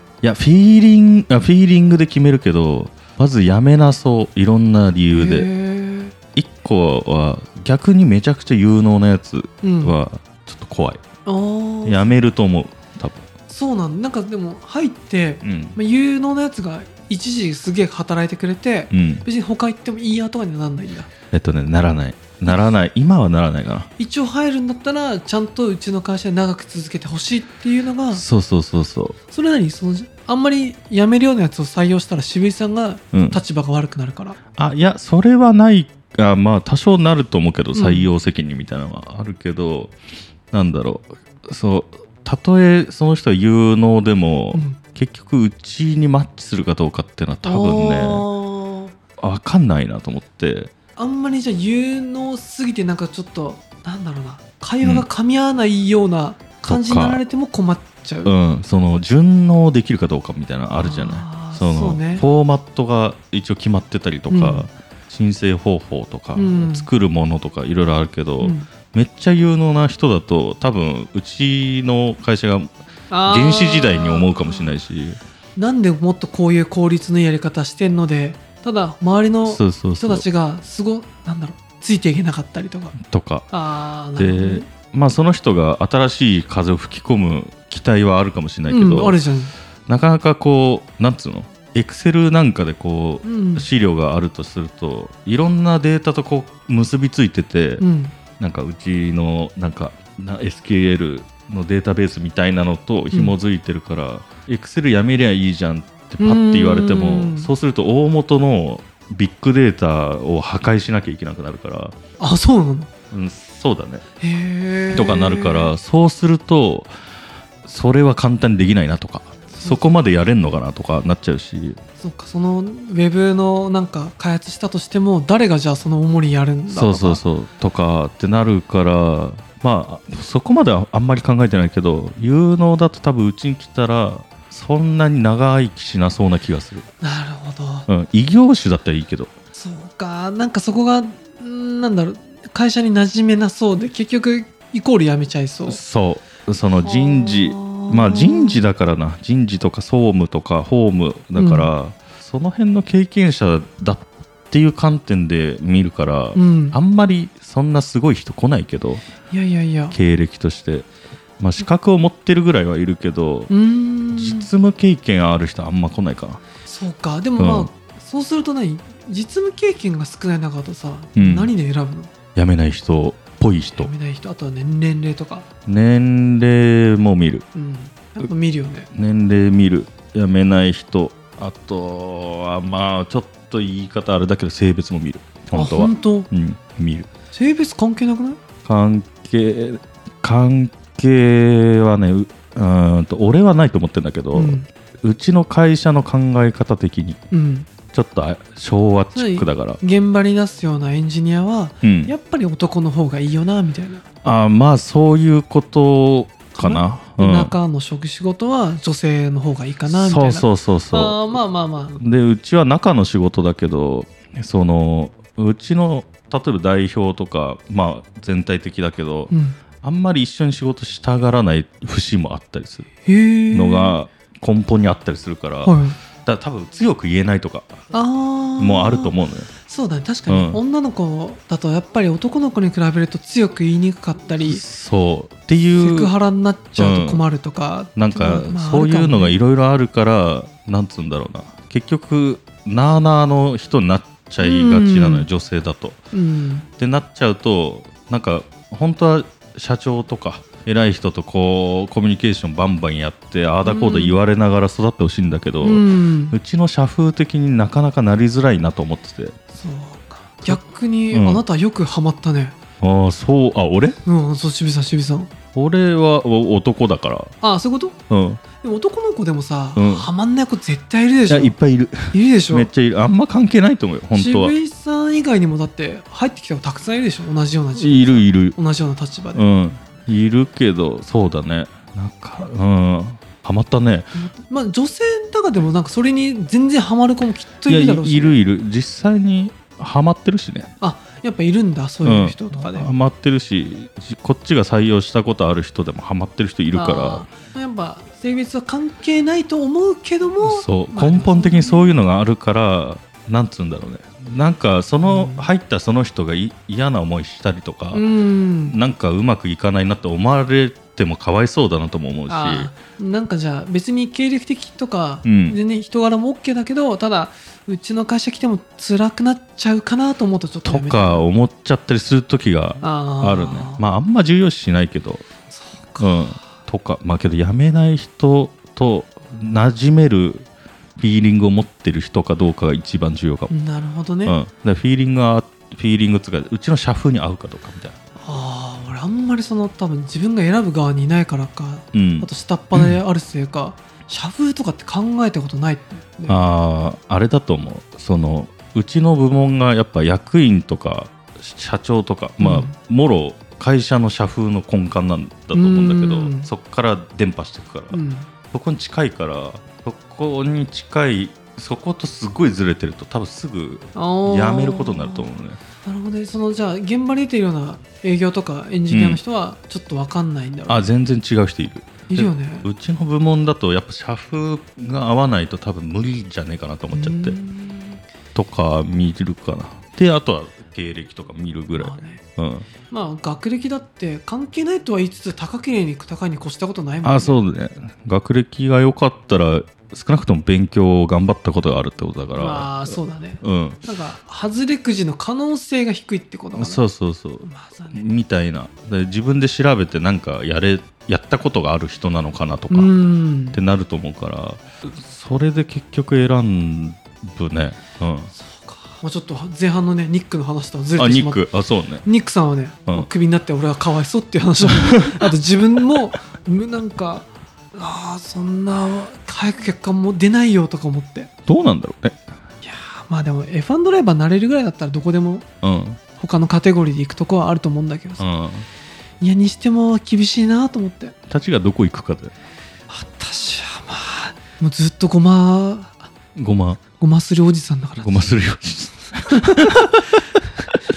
やフィーリングあフィーリングで決めるけどまずやめなそういろんな理由へでー一個は逆にめちゃくちゃ有能なやつうん、あはちょっと怖い、ーやめると思う多分そうなんなんかでも入って、うんまあ、有能なやつが一時すげえ働いてくれて、うん、別に他行ってもいいやとかにはなんないんだえっとね、ならない。ならない。今はならないか一応入るんだったらちゃんとうちの会社で長く続けてほしいっていうのがな。そうそうそうそそれなりにそのあんまり辞めるようなやつを採用したら渋井さんがう。うん。立場が悪くなるから、あ、いや、それはない。あまあ、多少なると思うけど、うん採用責任みたいなのはあるけど、なんだろう。そう。たとえその人は有能でも、うん結局うちにマッチするかどうかっていうのは多分ね分ね分かんないなと思ってあんまりじゃあ有能すぎてなんかちょっとなんだろうな会話が噛み合わないような感じになられても困っちゃう、うんその順応できるかどうかみたいなのあるじゃあなーいそのそうねフォーマットが一応決まってたりとか、うん申請方法とか、うん作るものとかいろいろあるけど、うんめっちゃ有能な人だと多分うちの会社があー原始時代に思うかもしれないしなんでもっとこういう効率のいいやり方してんのでただ周りのそうそう人そたうちがすごなんだろうついていけなかったりとかとかああなるほどでね、まあ、その人が新しい風を吹き込む期待はあるかもしれないけど、うん、あるじゃん、なかなかこうなんつうのエクセルなんかでこううん資料があるとするといろんなデータとこう結びついてて、うんなんかうちのなんかな SQL のデータベースみたいなのと紐づいてるから、Excel やめりゃいいじゃんってパッて言われてうんうんうもんそうすると大元のビッグデータを破壊しなきゃいけなくなるから、あそうなのうん、そうだねへえとかなるからそうするとそれは簡単にできないなとかそこまでやれんのかなとかなっちゃうしそっかそのウェブのなんか開発したとしても誰がじゃあその重りやるんだとかそうそうそうとかってなるからまあそこまではあんまり考えてないけど有能だと多分うちに来たらそんなに長生きしなそうな気がする、なるほど、うん、異業種だったらいいけどそうかなんかそこがうんなんだろう会社に馴染めなそうで結局イコールやめちゃいそうそうその人事まあ人事だからな人事とか総務とか法務だから、その辺の経験者だっていう観点で見るから、うんあんまりそんなすごい人来ないけどいやいやいや経歴として、まあ、資格を持ってるぐらいはいるけど、うーん実務経験ある人あんま来ないかなそうかでもまあ、うんそうすると何実務経験が少ない中だとさ、うん何で選ぶの辞めない人っぽい人読めない人あとはね年齢とか年齢も見るうんやっぱ見るよね年齢見る辞めない人あとはまあちょっと言い方あれだけど性別も見る本当あは本当うん見る性別関係なくない関係関係はねううーんと俺はないと思ってんだけど、ううんちの会社の考え方的にうんちょっとあ昭和チックだから、現場に出すようなエンジニアはうん、やっぱり男の方がいいよなみたいなあまあそういうことかな、うん、田舎の職仕事は女性の方がいいかなみたいそなうそうそうそあーまあまあまあうでうちは中の仕事だけどそのうちの例えば代表とかまあ全体的だけど、うんあんまり一緒に仕事したがらない節もあったりするへえのが根本にあったりするから、はいだ多分強く言えないとかあーもあると思うのよそうだね確かに、うん女の子だとやっぱり男の子に比べると強く言いにくかったりセそうっていクうハラになっちゃうと困るとか、なんかまあそういうのがあるいろいろあるからなんつうんだろうな結局なあなあの人になっちゃいがちなのうよん女性だと。かもうんってなっちゃうとなんか本当は社長とか偉い人とこうコミュニケーションバンバンやってああだこうだ言われながら育ってほしいんだけど、ううんちの社風的になかなかなりづらいなと思っててそうか逆に、うんあなたよくハマったねああそうあ俺うんそう渋さん渋さん俺はお男だからあそういうことうんでも男の子でもさ、うんハマんない子絶対いるでいしやょいっぱいいるいるでしょめっちゃいるあんま関係ないと思うよ本当は渋井さん以外にもだって入ってきた子たくさんいるでしょ同じようなじいるいる同じような立場で、うんいるけどそうだねなんかうんハマったねまあ女性の中でもなんかそれに全然ハマる子もきっといるだろうしいやいるいる実際にハマってるしねあやっぱいるんだそういう人とかで、ハマってるししこっちが採用したことある人でもハマってる人いるからやっぱ性別は関係ないと思うけどらもそうまあ根本的にそういうのがあるからなんつうんだろうねなんかその入ったその人がい嫌な思いしたりとか、うんなんかうまくいかないなって思われてもかわいそうだなとも思うしあーなんかじゃあ別に経歴的とか、うん全然人柄も OK だけどただうちの会社来ても辛くなっちゃうかなと思うとちょっととやめたか思っちゃったりする時があーあるねまああんま重要視しないけどそううかんとかまあけど辞めない人と馴染めるフィーリングを持ってる人かどうかが一番重要かもなるほどね、うん、だからフィーリングはフィーリングつうかうちの社風に合うかどうかみたいな、ああ俺あんまりその多分自分が選ぶ側にいないからか、うんあと下っ端であるせいか、社風とかって考えたことないってね、あーあれだと思うそのうちの部門がやっぱ役員とか社長とか、まあうんもろ会社の社風の根幹なんだと思うんだけど、うんそこから伝播していくから、うん、そこに近いからそこに近いそことすごいずれてると多分すぐややめることになると思うねなるほどねそのじゃあ現場で出てるような営業とかエンジニアの人はちょっと分かんないんだろう、あ全然違う人いるいるよねうちの部門だとやっぱ社風が合わないと多分無理じゃねえかなと思っちゃってうんとか見るかなであとは経歴とか見るぐらいまあ、ねうん、まあ学歴だって関係ないとは言いつつ高ければ高いに越したことないもん、ね、あそうだね学歴が良かったら少なくとも勉強を頑張ったことがあるってことだから、まあそうだねうんなんか外れくじの可能性が低いってことかなそうそうそうまあそうだねみたいなで自分で調べてなんかやれやったことがある人なのかなとか、うっんてなると思うからそれで結局選ぶね、うん、そうかまあ、ちょっと前半のねニックの話とはずれあてしニまッったクあそうねニックさんはね、うんクビになって俺はかわいそうっていう話 をあと自分もむなんかああそんな早く結果も出ないよとか思っていやどうなんだろうねーまあでも F1 ドライバーになれるぐらいだったらどこでもうん他のカテゴリーで行くとこはあると思うんだけどさ、うんいやにしても厳しいなと思ってたちがどこ行くかで私はまあもうずっとごまごまごまするおじさんだからごまするよう